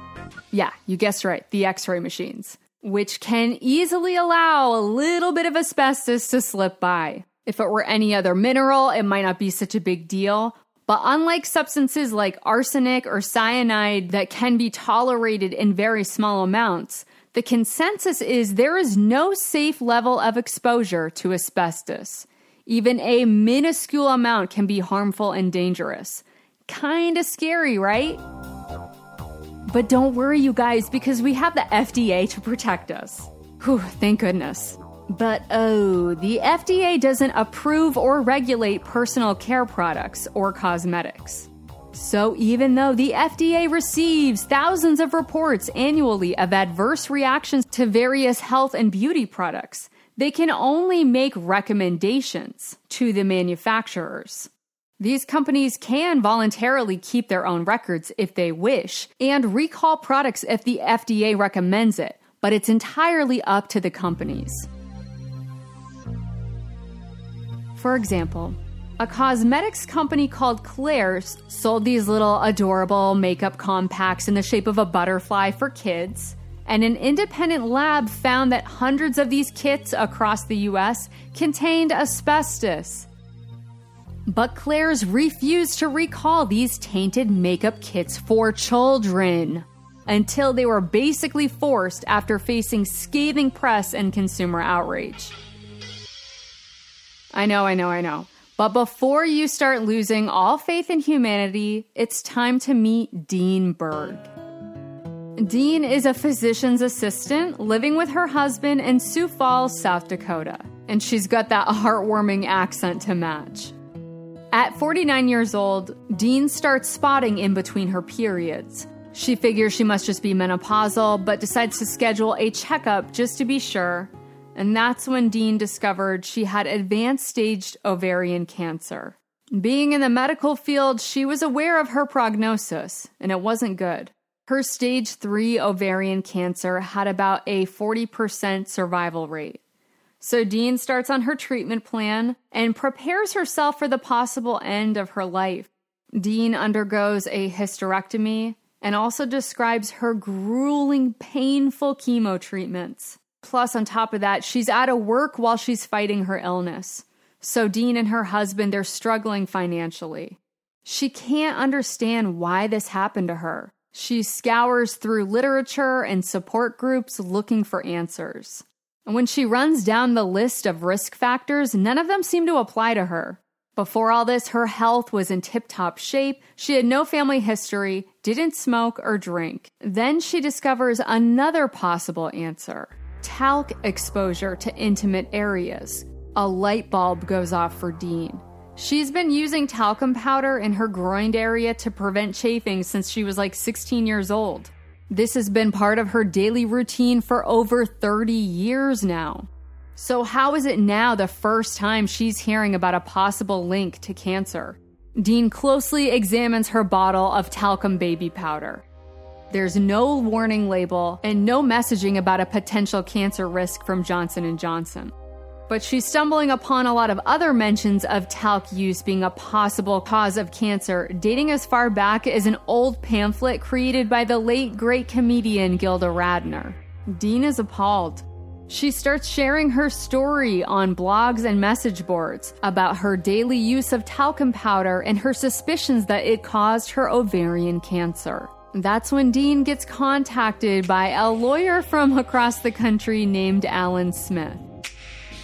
Yeah, you guessed right, the x ray machines, which can easily allow a little bit of asbestos to slip by. If it were any other mineral, it might not be such a big deal. But unlike substances like arsenic or cyanide that can be tolerated in very small amounts, the consensus is there is no safe level of exposure to asbestos. Even a minuscule amount can be harmful and dangerous. Kinda scary, right? But don't worry, you guys, because we have the FDA to protect us. Whew, thank goodness. But oh, the FDA doesn't approve or regulate personal care products or cosmetics. So, even though the FDA receives thousands of reports annually of adverse reactions to various health and beauty products, they can only make recommendations to the manufacturers. These companies can voluntarily keep their own records if they wish and recall products if the FDA recommends it, but it's entirely up to the companies. For example, a cosmetics company called Claire's sold these little adorable makeup compacts in the shape of a butterfly for kids and an independent lab found that hundreds of these kits across the US contained asbestos. But Claire's refused to recall these tainted makeup kits for children until they were basically forced after facing scathing press and consumer outrage. I know, I know, I know. But before you start losing all faith in humanity, it's time to meet Deane Berg. Deane is a physician's assistant living with her husband in Sioux Falls, South Dakota, and she's got that heartwarming accent to match. At 49 years old, Deane starts spotting in between her periods. She figures she must just be menopausal, but decides to schedule a checkup just to be sure. And that's when Deane discovered she had advanced stage ovarian cancer. Being in the medical field, she was aware of her prognosis, and it wasn't good. Her stage 3 ovarian cancer had about a 40% survival rate. So Deane starts on her treatment plan and prepares herself for the possible end of her life. Deane undergoes a hysterectomy and also describes her grueling, painful chemo treatments. Plus, on top of that, she's out of work while she's fighting her illness. So Deane and her husband, they're struggling financially. She can't understand why this happened to her. She scours through literature and support groups looking for answers. And when she runs down the list of risk factors, none of them seem to apply to her. Before all this, her health was in tip top shape. She had no family history, didn't smoke or drink. Then she discovers another possible answer talc exposure to intimate areas. A light bulb goes off for Deane. She's been using talcum powder in her groin area to prevent chafing since she was like 16 years old. This has been part of her daily routine for over 30 years now. So, how is it now the first time she's hearing about a possible link to cancer? Deane closely examines her bottle of talcum baby powder. There's no warning label and no messaging about a potential cancer risk from Johnson & Johnson but she's stumbling upon a lot of other mentions of talc use being a possible cause of cancer, dating as far back as an old pamphlet created by the late great comedian Gilda Radner. Deane is appalled. She starts sharing her story on blogs and message boards about her daily use of talcum powder and her suspicions that it caused her ovarian cancer. That's when Deane gets contacted by a lawyer from across the country named Allen Smith.